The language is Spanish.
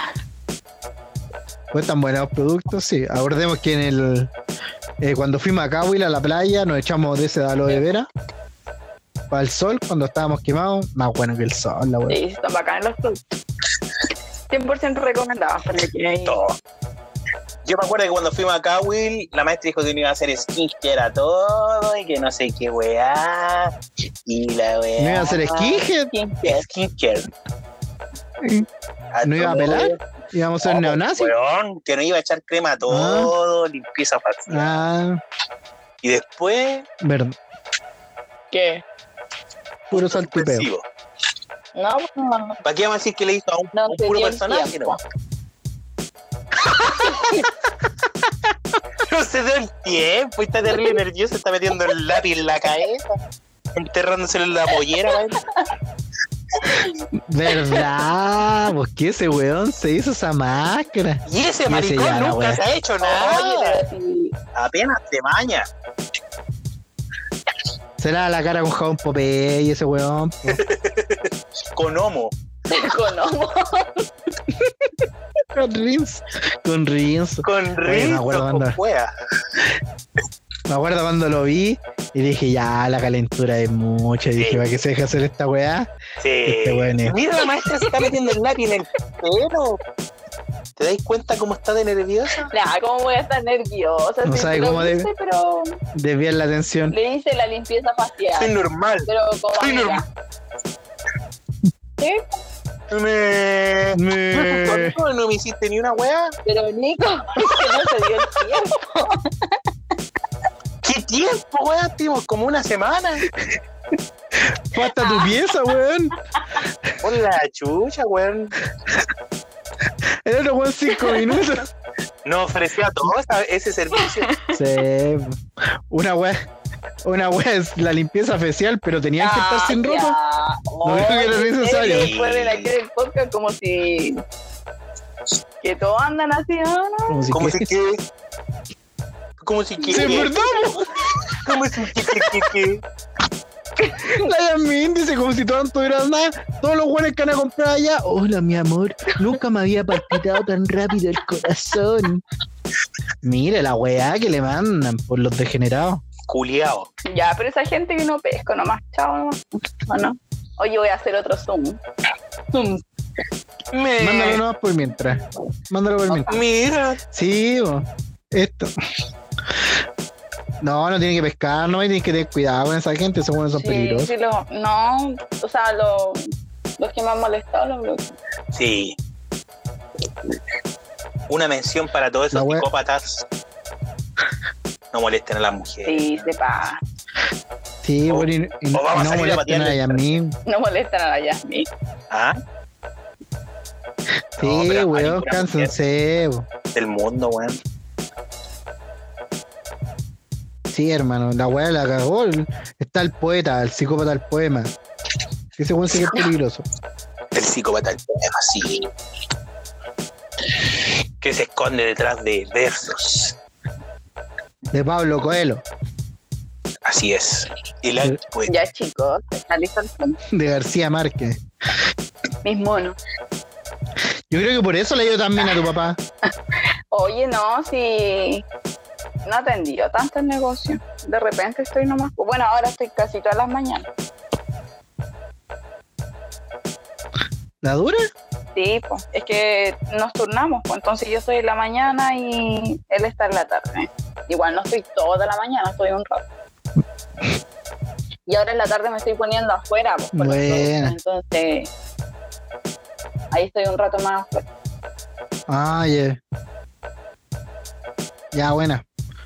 Pues tan buenos productos, sí. Acordemos que en el. eh, cuando fuimos a Cahuila, a la playa, nos echamos de ese de aloe vera. Para el sol, cuando estábamos quemados, más bueno que el sol, la wea. Sí, están bacanas los productos. 100% recomendados para que hay- Todo. Yo me acuerdo que cuando fuimos acá, Will, la maestra dijo que no iba a hacer skin, que era todo, y que no sé qué weá. Y la weá. ¿No iba a hacer skinhead? ¿Quién quiere? Skincare. Ah, ¿No iba a pelar? ¿Íbamos a ser neonazis? Weón, que no iba a echar crema a todo, limpieza facial. Ah, Y después, verdad. ¿Qué? Puro salpipeo. ofensivo. No, pues, no, no. ¿Para qué vamos a decir que le hizo a un, No un te puro di el personaje? tiempo. No? no se dio el tiempo, está terrible nervioso, está metiendo el lápiz en la cabeza, enterrándoselo en la pollera. weón. ¿Verdad? ¿Por qué ese weón se hizo esa máscara? Y ese ese maricón ya, la nunca wea. se ha hecho Oye, nada. pero si- Apenas se baña. Se lava la cara con jabón Popeye ese weón. po. Con homo. te conozco. Con Rins. Con Rins. Con Oye, me rito, acuerdo cuando- con wea. Me acuerdo cuando lo vi y dije, ya, la calentura es mucha. Y dije, Sí. ¿para qué se deja hacer esta weá? Sí. Este weón es- Mira, la maestra se está metiendo el lápiz en el pelo. ¿Te dais cuenta cómo está de nerviosa? Nah, ¿cómo voy a estar nerviosa? No Sí, sabe lo cómo hice, debe. Pero Desviar la atención. le hice la limpieza Soy facial. normal. Pero como Soy amiga. normal. ¿Sí? Me... eh. Me- No, no me hiciste ni una weá. Pero Nico, que no se dio el tiempo. ¿Qué tiempo, weá? Tuvimos como una semana. Fue hasta tu pieza, weón. Con la chucha, weón. El otro weón cinco minutos. No ofrecía todo esa- ese servicio. Sí. Una weá. Una weá es la limpieza facial, pero tenían que estar sin Ah, ropa. ya. Lo único que era Oye, necesario. ustedes Ponen aquí en el podcast como si. Que todos andan así, ¿no? Como si Como que- si que. Como si que. ¡Se que- portó, po. Como si que. que- que- que- La Yasmin dice como si todo no tuviera nada. Todos los buenos que van a comprar allá. Hola, mi amor. Nunca me había palpitado tan rápido el corazón. Mire la weá que le mandan por los degenerados. Culeado. Ya, pero esa gente vino pesco nomás. Chao nomás. ¿O no? Oye, voy a hacer otro Zoom. Zoom. Me- Mándalo nomás por mientras. Mándalo por mientras. Mira. Sí, bo. esto. No, no tienen que pescar, no tienen que tener cuidado con esa gente, esos buenos son Sí, peligrosos. sí, lo- no, o sea, lo- los que me han molestado los bloqueé. Sí. Una mención para todos La esos wea- psicópatas. No molesten a las mujeres. Sí, sepa. Sí, O- bueno, y, y- o vamos a no salir molesten a a patearle. Yasmin. No molestan a la Yasmin. ¿Ah? Sí, No, pero a weón, ninguna cánsense. bo. Del mundo, weón. Sí, hermano, la weá la cagó. el- Está el poeta, el psicópata del poema. Ese weón sí que es peligroso. El psicópata del poema, sí. Que se esconde detrás de versos. De Pablo Coelho, Así es. Y la, pues, Ya, chicos, está listo el Zoom. de García Márquez. Mis monos. Yo creo que por eso le dio también a tu papá. Oye, no, si no atendió tanto el negocio. De repente estoy nomás. Bueno, ahora estoy casi todas las mañanas. ¿La dura? Sí, pues, es que nos turnamos, pues, entonces yo estoy en la mañana y él está en la tarde. Igual no estoy toda la mañana, estoy un rato. Y ahora en la tarde me estoy poniendo afuera, pues, por la Buena. producción, entonces ahí estoy un rato más afuera. Ah, yeah. Ya, buena.